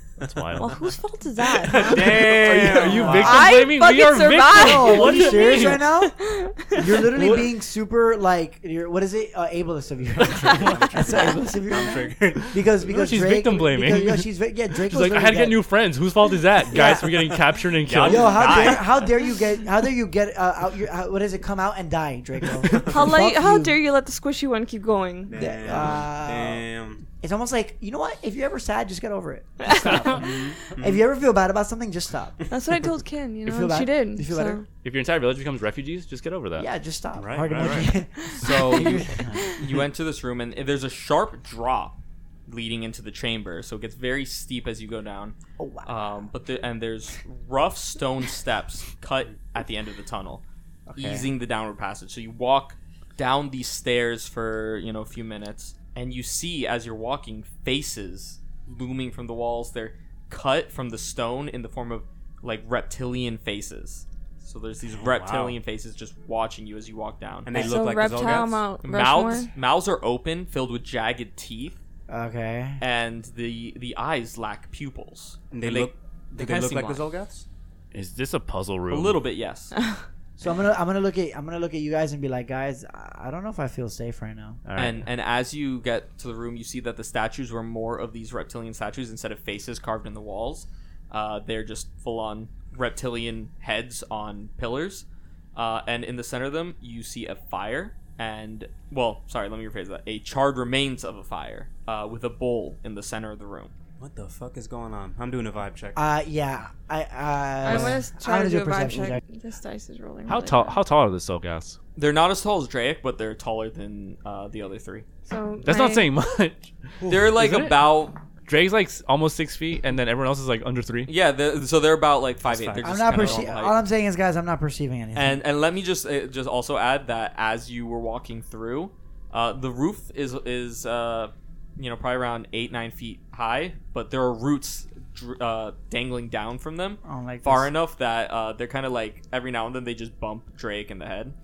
That's wild. Well, whose fault is that? huh? Damn. Are you, are you victim I blaming? fucking We are survived. victims. What Are you do you serious mean? right now? You're literally What- being super like you're what is it uh, ableist of you? That's ableist of you. Because because she's Drake- victim blaming. Because, yeah, she's vi- yeah. Drake She's was like, I literally had to dead. get new friends. Whose fault is that, guys? We're getting captured and killed. Yo, how Die. dare, how dare you get how dare you get uh, out your how, what is it come out and die, Draco? How, let, Fuck how dare you let the squishy one keep going? Damn. uh, Wow. Damn. It's almost like you know what? If you're ever sad, just get over it. Just stop. Mm-hmm. if you ever feel bad about something, just stop. That's what I told Ken, you know, feel and she bad- did. you feel so. better? If your entire village becomes refugees, just get over that. Yeah, just stop. Right, Hard right, emoji. So you, you enter this room, and there's a sharp drop leading into the chamber. So it gets very steep as you go down. oh, wow. Um, but the, and there's rough stone steps cut at the end of the tunnel, easing the downward passage. So you walk down these stairs for you know a few minutes, and you see as you're walking faces looming from the walls. They're cut from the stone in the form of like reptilian faces. So there's these reptilian faces just watching you as you walk Oh, down. And they So look like the reptile Zolgats? mount. mouths Rushmore. mouths are open, filled with jagged teeth, okay. and the the eyes lack pupils. And they, And look. Do kinda they look seem like the blind. Zolgaths? Is this a puzzle A room? little bit, yes. So I'm gonna I'm gonna look at I'm gonna look at you guys and be like, guys, I I don't know if I feel safe right now. All right. and and as you get to the room, you see that the statues were more of these reptilian statues instead of faces carved in the walls. Uh, they're just full on reptilian heads on pillars. Uh, and in the center of them, you see a fire. And, well, sorry, let me rephrase that. A charred remains of a fire uh, with a bowl in the center of the room. What the fuck is going on? I'm doing a vibe check. Uh, yeah. I uh, I'm gonna try to do a vibe perception check. This dice is rolling. how really tall? bad. How tall are the soul gas? They're not as tall as Drake, but they're taller than uh, the other three. So That's my- not saying much. They're like Isn't it? about Drake's like s- almost six feet, and then everyone else is like under three. yeah. They're, so they're about like five eight. fine. They're I'm just not kinda normal perceiving. height. All I'm saying is, guys, I'm not perceiving Mm-hmm. anything. And and let me just uh, just also add that as you were walking through, uh, the roof is is uh, you know probably around eight nine feet high, but there are roots dr- uh, dangling down from them. I don't like Far this. enough that uh, they're kind of like every now and then they just bump Drake in the head.